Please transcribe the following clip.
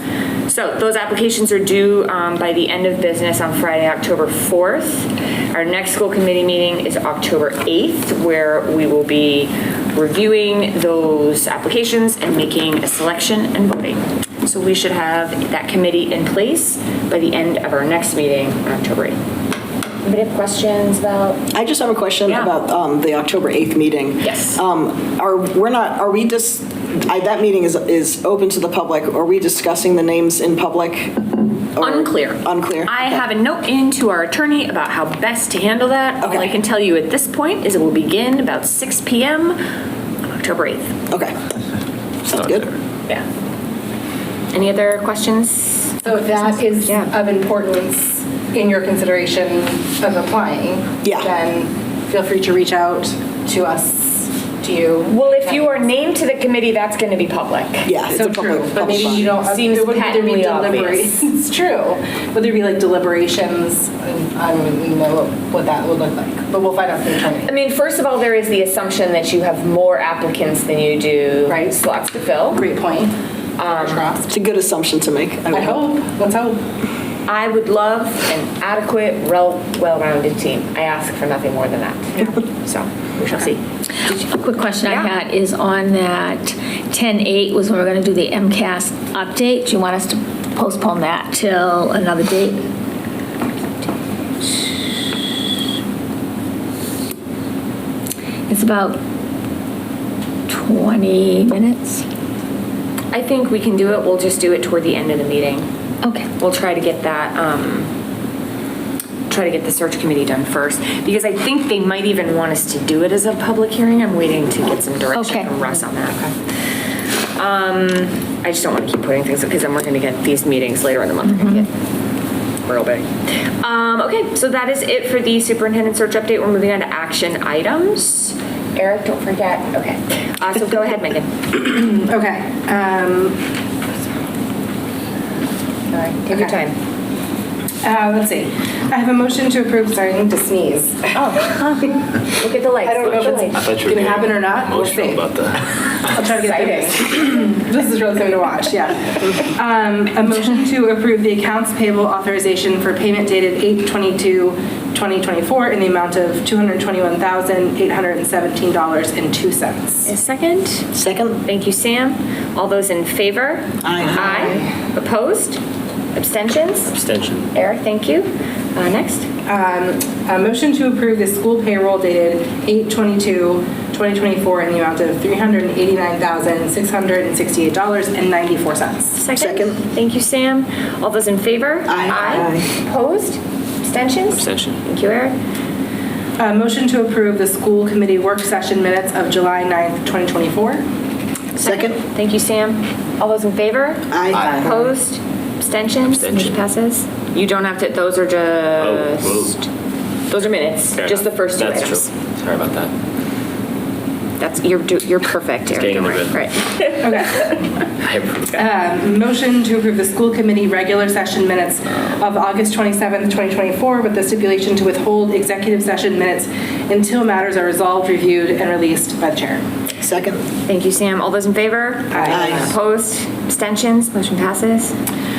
So those applications are due um, by the end of business on Friday, October 4th. Our next school committee meeting is October 8th, where we will be reviewing those applications and making a selection and voting. So we should have that committee in place by the end of our next meeting on October 8th. Anybody have questions about? I just have a question Yeah. about um, the October 8th meeting. Yes. Um, Are, we're not, are we just, I- that meeting is, is open to the public. Are we discussing the names in public? Or- Unclear. Unclear? I Okay. have a note in to our attorney about how best to handle that. All I Okay. can tell you at this point is it will begin about 6 PM on October 8th. Okay. Sounds good. Yeah. Any other questions? So that is Yeah. of importance in your consideration of applying. Yeah. Then feel free to reach out to us, to you. Well, if you are named to the committee, that's going to be public. Yeah, it's So a public. true, but public maybe you body. don't, Seems there wouldn't there be patently deliberations. It's true. Would there be like deliberations? I don't even know what that would look like, but we'll find out from the I attorney. mean, first of all, there is the assumption that you have more applicants than you do Right. slots to fill. Great point. Um, Fingers crossed. It's a good assumption to make. I hope, let's hope. I would love an adequate, rel- well-rounded team. I ask for nothing more than that. So, we shall see. A quick question I Yeah. had is on that 10-8 was when we're going to do the MCAS update. Do you want us to postpone that till another date? It's about 20 minutes. I think we can do it. We'll just do it toward the end of the meeting. Okay. we'll try to get that, um, try to get the search committee done first, because I think they might even want us to do it as a public hearing. I'm waiting to get some direction Okay. from Russ on that. Um, I just don't want to keep putting things, because then we're going to get these meetings later in the month. are gonna get Real big. Um, okay, so that is it for the superintendent search update. We're moving on to action items. Eric, don't forget, okay. Uh, so go ahead, Megan. Okay. um, Sorry. Take your Okay. time. Uh, let's see. I have a motion to approve, sorry, I need to sneeze. Look at the lights. I don't know if it's thought you were going to happen getting or not. We'll emotional see. about that. I'll try to get it. This is really something to watch, yeah. Um, A motion to approve the accounts payable authorization for payment dated 8/22/2024 in the amount of $221,817.02. A second? Second? Thank you, Sam. All those in favor? Aye. Aye. Opposed? Abstentions? Abstention. Eric, thank you. Uh, Next. A motion to approve the school payroll dated 8/22/2024 in the amount of $389,668.94. Second. Thank you, Sam. All those in favor? Aye. Aye. Opposed? Abstentions? Abstention. Thank you, Eric. A Uh, motion to approve the school committee work session minutes of July 9th, 2024. Second? Thank you, Sam. All those in favor? Aye. Opposed? Abstentions? Motion Abstention. passes? You don't have to, those are just, whoa. those are minutes, Fair Uh, just the enough. first two That's true. items. Sorry about that. That's, you're, do- you're perfect, Eric. getting in Don't worry. the rhythm. Right. Okay. I approve. Uh, Motion to approve the school committee regular session minutes of August 27th, 2024, with the stipulation to withhold executive session minutes until matters are resolved, reviewed, and released by the chair. Second? Thank you, Sam. All those in favor? Aye. Opposed? Abstentions? Motion passes?